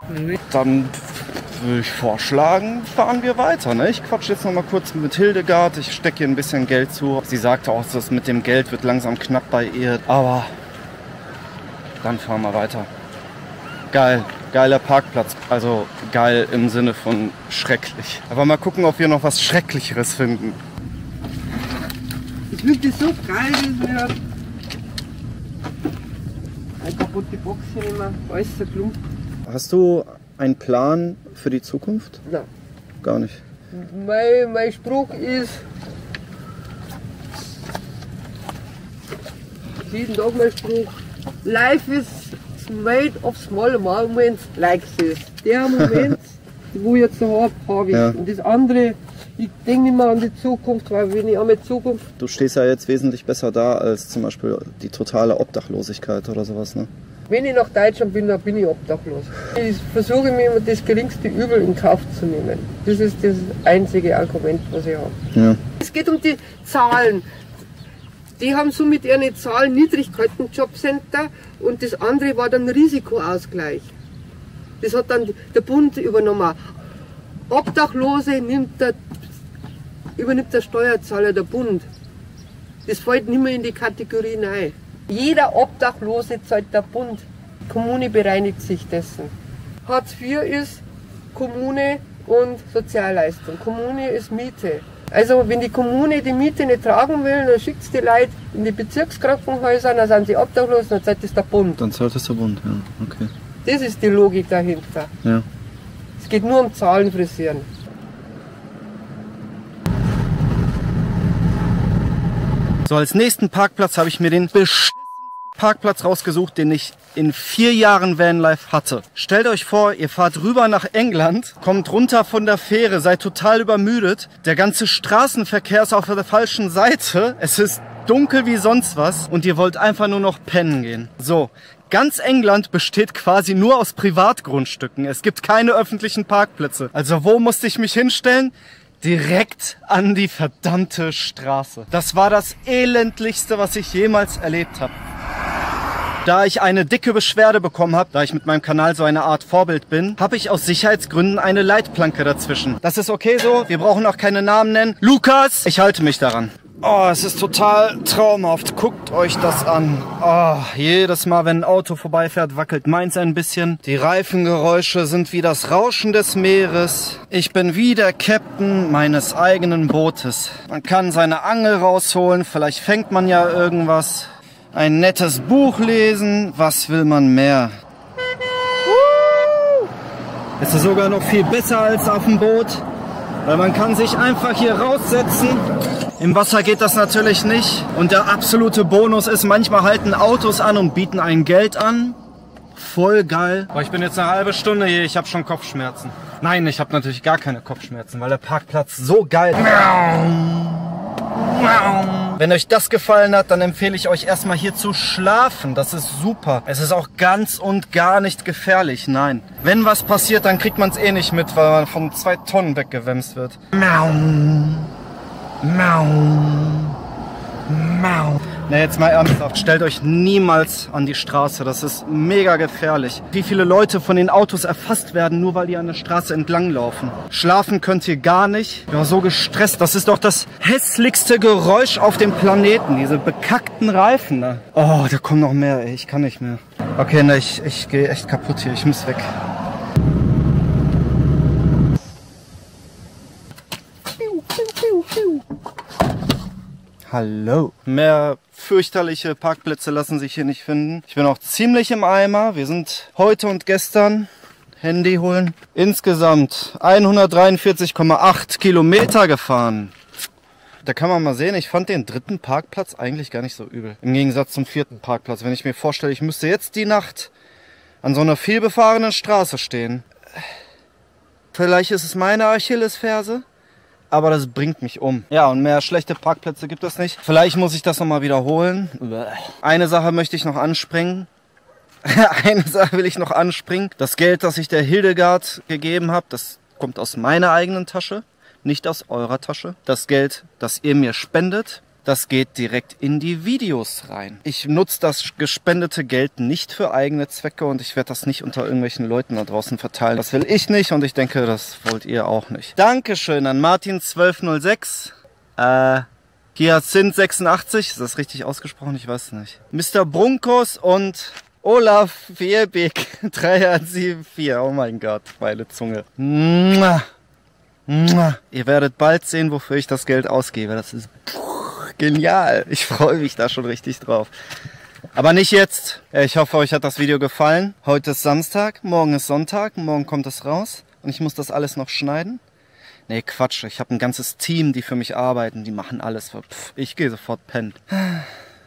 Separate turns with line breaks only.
Dann würde ich vorschlagen, fahren wir weiter. Ne? Ich quatsche jetzt noch mal kurz mit Hildegard. Ich stecke ihr ein bisschen Geld zu. Sie sagte auch, dass mit dem Geld wird langsam knapp bei ihr. Aber dann fahren wir weiter. Geil, geiler Parkplatz. Also geil im Sinne von schrecklich. Aber mal gucken, ob wir noch was Schrecklicheres finden.
Ich finde das so geil, dass wir eine kaputte Box hier nehmen, alles zerklumpt.
Hast du einen Plan für die Zukunft?
Nein.
Gar nicht.
Mein, mein Spruch ist, jeden Tag mein Spruch, Life is made of small moments like this. Der Moment, wo ich jetzt habe, habe ich.
Ja.
Und das andere, ich denke nicht mehr an die Zukunft, weil wenn ich an die Zukunft,
Du stehst ja jetzt wesentlich besser da als zum Beispiel die totale Obdachlosigkeit oder sowas, ne?
Wenn ich nach Deutschland bin, dann bin ich obdachlos. Ich versuche mir immer das geringste Übel in Kauf zu nehmen. Das ist das einzige Argument, was ich habe.
Ja.
Es geht um die Zahlen. Die haben so mit ihren Zahlen niedrig gehalten, Jobcenter, und das andere war dann Risikoausgleich. Das hat dann der Bund übernommen. Obdachlose nimmt der, übernimmt der Steuerzahler, der Bund. Das fällt nicht mehr in die Kategorie rein. Jeder Obdachlose zahlt der Bund. Die Kommune bereinigt sich dessen. Hartz IV ist Kommune und Sozialleistung. Kommune ist Miete. Also wenn die Kommune die Miete nicht tragen will, dann schickt sie die Leute in die Bezirkskrankenhäuser, dann sind sie obdachlos, dann zahlt das der Bund.
Dann zahlt es der Bund, ja. Okay.
Das ist die Logik dahinter.
Ja.
Es geht nur um Zahlen frisieren.
So, als nächsten Parkplatz habe ich mir den besch Parkplatz rausgesucht, den ich in vier Jahren Vanlife hatte. Stellt euch vor, ihr fahrt rüber nach England, kommt runter von der Fähre, seid total übermüdet. Der ganze Straßenverkehr ist auf der falschen Seite. Es ist dunkel wie sonst was und ihr wollt einfach nur noch pennen gehen. So, ganz England besteht quasi nur aus Privatgrundstücken. Es gibt keine öffentlichen Parkplätze. Also wo musste ich mich hinstellen? Direkt an die verdammte Straße. Das war das elendlichste, was ich jemals erlebt habe. Da ich eine dicke Beschwerde bekommen habe, da ich mit meinem Kanal so eine Art Vorbild bin, habe ich aus Sicherheitsgründen eine Leitplanke dazwischen. Das ist okay so, wir brauchen auch keine Namen nennen. Lukas, ich halte mich daran. Oh, es ist total traumhaft. Guckt euch das an. Oh, jedes Mal, wenn ein Auto vorbeifährt, wackelt meins ein bisschen. Die Reifengeräusche sind wie das Rauschen des Meeres. Ich bin wie der Captain meines eigenen Bootes. Man kann seine Angel rausholen, vielleicht fängt man ja irgendwas. Ein nettes Buch lesen, was will man mehr? Es ist sogar noch viel besser als auf dem Boot, weil man kann sich einfach hier raussetzen. Im Wasser geht das natürlich nicht. Und der absolute Bonus ist, manchmal halten Autos an und bieten einen Geld an. Voll geil. Aber ich bin jetzt eine halbe Stunde hier, ich habe schon Kopfschmerzen. Nein, ich habe natürlich gar keine Kopfschmerzen, weil der Parkplatz so geil ist. Wenn euch das gefallen hat, dann empfehle ich euch erstmal hier zu schlafen. Das ist super. Es ist auch ganz und gar nicht gefährlich. Nein. Wenn was passiert, dann kriegt man es eh nicht mit, weil man von zwei Tonnen weggewämst wird. Miau. Mau. Ne, jetzt mal ernsthaft. Stellt euch niemals an die Straße. Das ist mega gefährlich. Wie viele Leute von den Autos erfasst werden, nur weil die an der Straße entlang laufen. Schlafen könnt ihr gar nicht. Ich war so gestresst. Das ist doch das hässlichste Geräusch auf dem Planeten. Diese bekackten Reifen da. Oh, da kommen noch mehr. Ey. Ich kann nicht mehr. Okay, ne, ich, ich gehe echt kaputt hier. Ich muss weg. Hallo. Mehr fürchterliche Parkplätze lassen sich hier nicht finden. Ich bin auch ziemlich im Eimer. Wir sind heute und gestern Handy holen. Insgesamt 143,8 Kilometer gefahren. Da kann man mal sehen, ich fand den dritten Parkplatz eigentlich gar nicht so übel. Im Gegensatz zum vierten Parkplatz. Wenn ich mir vorstelle, ich müsste jetzt die Nacht an so einer vielbefahrenen Straße stehen. Vielleicht ist es meine Achillesferse aber das bringt mich um. Ja, und mehr schlechte Parkplätze gibt es nicht. Vielleicht muss ich das nochmal wiederholen. Eine Sache möchte ich noch anspringen. Eine Sache will ich noch anspringen. Das Geld, das ich der Hildegard gegeben habe, das kommt aus meiner eigenen Tasche, nicht aus eurer Tasche. Das Geld, das ihr mir spendet, das geht direkt in die Videos rein. Ich nutze das gespendete Geld nicht für eigene Zwecke und ich werde das nicht unter irgendwelchen Leuten da draußen verteilen. Das will ich nicht und ich denke, das wollt ihr auch nicht. Dankeschön an Martin1206. Äh, Hyacinth86, ist das richtig ausgesprochen? Ich weiß nicht. Mr. Brunkos und Olaf Vierbeck 3174. Oh mein Gott, meine Zunge. Mua. Mua. Ihr werdet bald sehen, wofür ich das Geld ausgebe. Das ist genial. Ich freue mich da schon richtig drauf. Aber nicht jetzt. Ich hoffe, euch hat das Video gefallen. Heute ist Samstag, morgen ist Sonntag, morgen kommt es raus und ich muss das alles noch schneiden. Nee, Quatsch. Ich habe ein ganzes Team, die für mich arbeiten. Die machen alles. Pff, ich gehe sofort pennen.